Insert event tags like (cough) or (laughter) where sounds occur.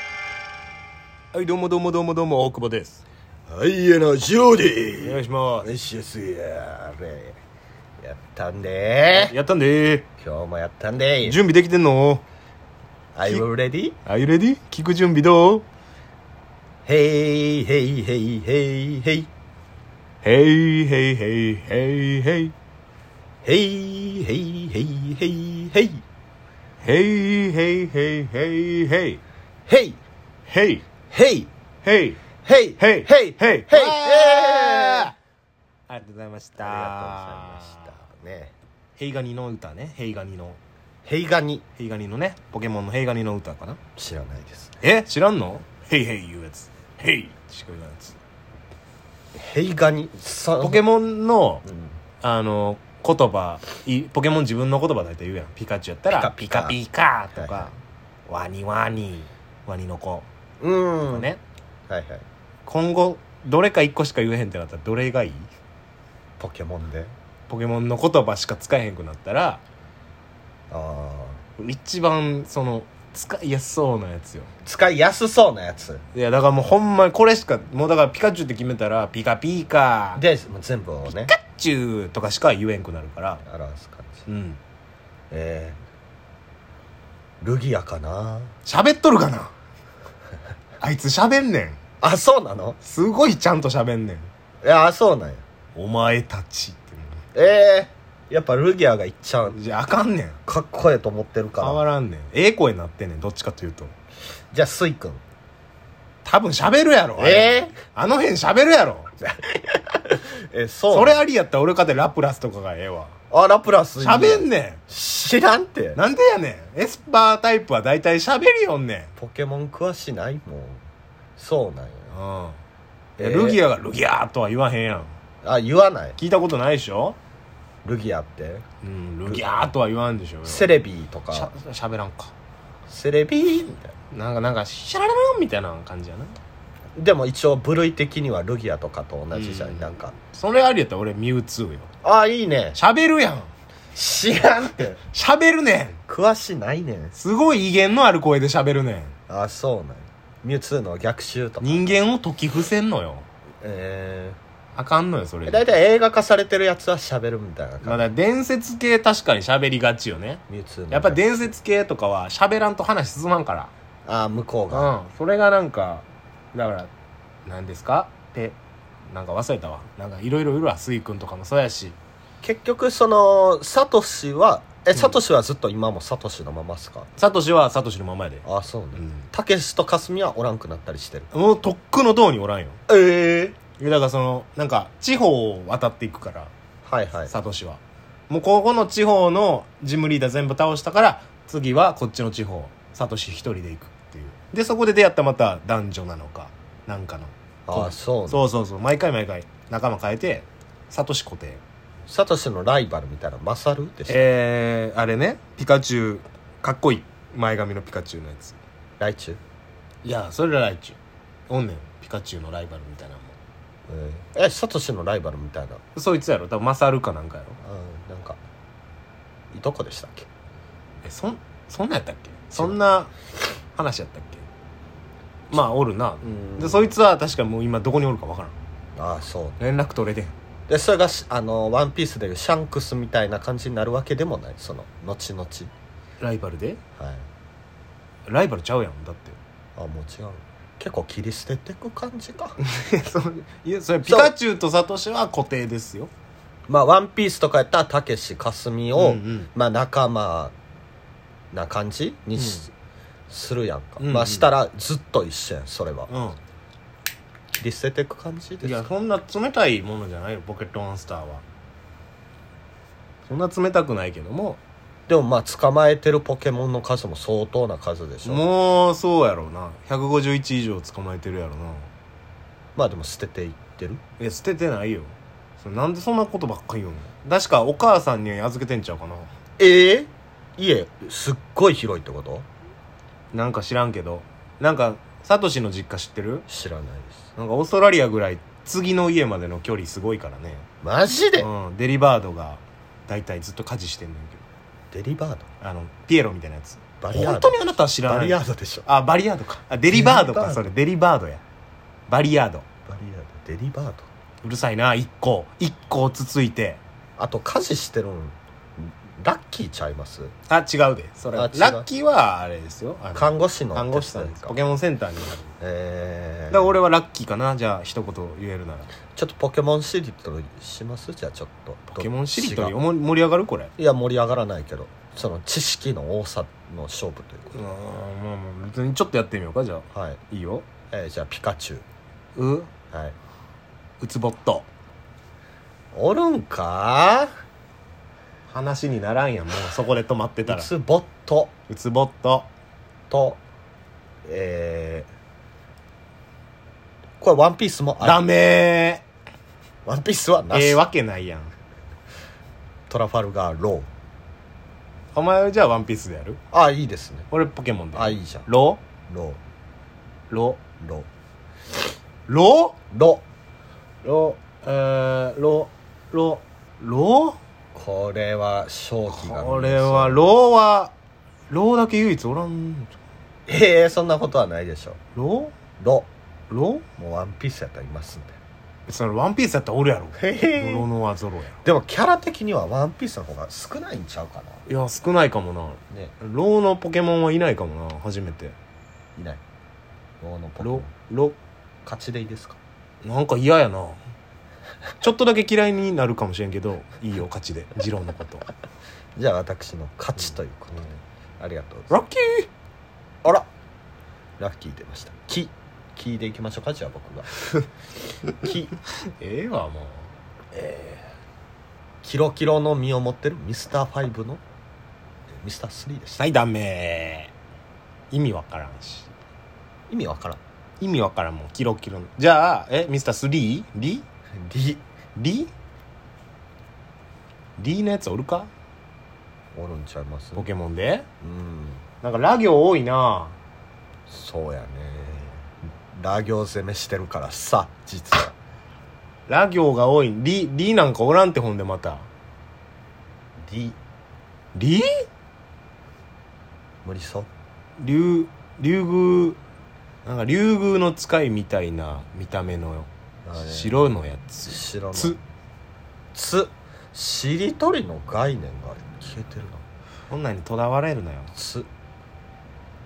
はいどうもどうもどうもどうも大久保ですはい、あの、ジョーおディ願いしまー。よしよし、やれ。やったんですやったんで今日もやったんで準備できてんの Are you ready? Are you ready? 聞く準備どう Hey, hey, hey, hey, hey. Hey hey hey hey hey Hey, hey, hey, hey, hey. Hey hey hey hey hey Hey, Hey hey, hey hey, Hey, hey, hey, hey, hey. hey. ありがとうございましたありがとうございました。ね。ヘイガニの歌ねヘイガニのヘイガニ。ヘイガニのねポケモンのヘイガニの歌かな知らないです。え知らんのヘイヘイ言うやつヘイしか言わないやつヘイガニ。さポケモンのうん。あの言葉いポケモン自分の言葉大体言うやんピカチュウやったらピピカカピピカとか、はいはワニワニワニの子とうかん。ね、はいはい。今後どれか一個しか言えへんってなったらどれがいいポケモンで。ポケモンの言葉しか使えへんくなったらああ。一番その使いやすそうなやつよ使いやすそうなやついやだからもうほんまにこれしかもうだからピカチュウって決めたらピカピカでもう全部をねピカチュウとかしか言えんくなるから表す感じうんえー、ルギアかな喋っとるか (laughs) なあいつ喋んねんあそうなのすごいちゃんと喋んねんいやあそうなんやお前たちってもえー、やっぱルギアがいっちゃううじゃああかんねんかっこええと思ってるか変わららんねんええ声なってんねんどっちかというとじゃあスイ君多分喋るやろあれえあの辺喋るやろー、えそうそれありやったら俺かてラプラスとかがええわあラプラスいいや喋んね知らんてんなんでやねんエスパータイプは大体喋りよんねんポケモン詳しないもんそうなんやうんえールギアがルギアとは言わへんやんあ言わない聞いたことないでしょルギアってうんルギアとは言わんでしょよセレビーとしゃか喋らんかセレビーみたいななんかなんかシャララランみたいな感じやなでも一応部類的にはルギアとかと同じじゃん、うんなんかそれありやったら俺ミュウツーよあいいね喋るやん知らんって喋るねん詳しないねんすごい威厳のある声で喋るねあそうなんやミュウツーの逆襲とんか人間を解き伏せんのよえあかんのよそれー、だいたい映画化されてるやつは喋るみたいなまあだか感ら伝説系確かに喋りがちよねじミュウツーのやっぱ伝説系とかは喋らんと話進まんかあ向こうがらうんそれがなんかだから何ですかってなんか忘れたわなんかいろいろいるわスイ君とかもそうやし結局そのサトシはえサトシはずっと今もサトシのままっすか、サトシはサトシのままやであそうねうんたけしとかすみはおらんくなったりしてるもうとっくの塔におらんよえいえやだからそのなんか地方を渡っていくからはいはいサトシはもうここの地方のジムリーダー全部倒したから次はこっちの地方サトシ一人で行くっていうでそこで出会ったまた男女なのかなんかのあそうねそうそうそう毎回毎回仲間変えてサトシ固定サトシのライバルみたいなマサルでしたえー、あれねピカチュウかっこいい前髪のピカチュウのやつ来中いやそれライチュウおんねんピカチュウのライバルみたいなもえーえサトシのライバルみたいなんそいつやろ多分マサルかなんかやろうんなんかいとこでしたっけえそんそんなんやったっけそんな話やったっけまあおるなでそいつは確かもう今どこにおるかわからんああそう連絡取れてへんでそれがしあの「ワンピースでいうシャンクスみたいな感じになるわけでもないその後々ライバルではいライバルちゃうやんだ (laughs) っあもう違う結構切り捨ててく感 (laughs) じかてそいやそれピカチュウとサトシは固定ですよまあ「ワンピースとかやったらたけしかすみを、うんうんまあ仲間な感じにし、するやんか、うんうんまあしたらずっと一緒やんそれはう切り捨ててく感じんいですやかそんな冷たいものじゃないよポケットモンスターはそんな冷たくないけどもでもまあ捕まえてるポケモンの数も相当な数でしょもうそうやろうな151以上捕まえてるやろうなまあでも捨てていってるいや捨ててないよそれなんでそんなことばっか言うの確かお母さんに預けてんちゃうかなええ家すっごい広いってことなんか知らんけどなんかサトシの実家知ってる知らないですなんかオーストラリアぐらい次の家までの距離すごいからね、マジでうん、デリバードが大体ずっと家事してんねんけどデリバードあのピエロみたいなやつバリアード本当にあなたは知らないバリアードでしょあバリアードかあデリバードかデリバードそれデリバードやバリアードバリアードデリバードうるさいな一個一個つついてあと家事してるんラッキーちゃいますあ違うでそれあラ違うッキーはあれですよあの看護師の看護師さんですポかケモンセンターにあるえだー、から俺はラッキーかなじゃあ一言言えるならちょっとポケモンシリトリしますじゃあちょっとポケモンしりとりどおっちがも盛り上がるこれいや盛り上がらないけどその知識の多さの勝負というこうとんで、まあまあ別にちょっとやってみようかじゃあはい、いいよえーじゃあピカチュううウはいつぼっとおるんか話にならんやんもうそこで止まってたう (laughs) らつぼっとうつぼっととえー、これ「ワンピースもあダるメ「ワンピースはーなし、ええわけないやんトラファルガーローお前じゃあワンピースでやるあいいですね俺ポケモンであいいじゃんロロローローロロロえーロロロこれは正気がこれはロはロだけ唯一おらんええそんなことはないでしょロロロもうワンピースやったらいますんでそれワンピースやったらおるやろへロノアゾロやでもキャラ的にはワンピースの方が少ないんちゃうかないや少ないかもなねローのポケモンはいないかもな初めていないローのポケロモンロ勝ちでいいですかなんか嫌やなちょっとだけ嫌いになるかもしれんけどいいよ勝ちでジローのことじゃあ私の勝ちということで、ありがとうございラッキーますあらラッキー出ました「キ」「キ」でいきましょうかじゃあ僕 (laughs) が「キ」ええわもう「キロキロの実を持ってるミスターファイブのえミスター3でした、はいダメ意味わからんし意味わからん意味わからんもんキロキロのじゃあえミスター3リ「リリリのやつおるか」おるんちゃいますポケモンでうんなんかラ行多いなそうやねラ行攻めしてるからさ実はラ行が多いリリなんかおらんってほんでまた「リリ無理そう竜竜宮なんか竜宮の使いみたいな見た目のあれ白のやつ白のつつしりとりの概念が消えてるなこんなんにとらわれるなよつ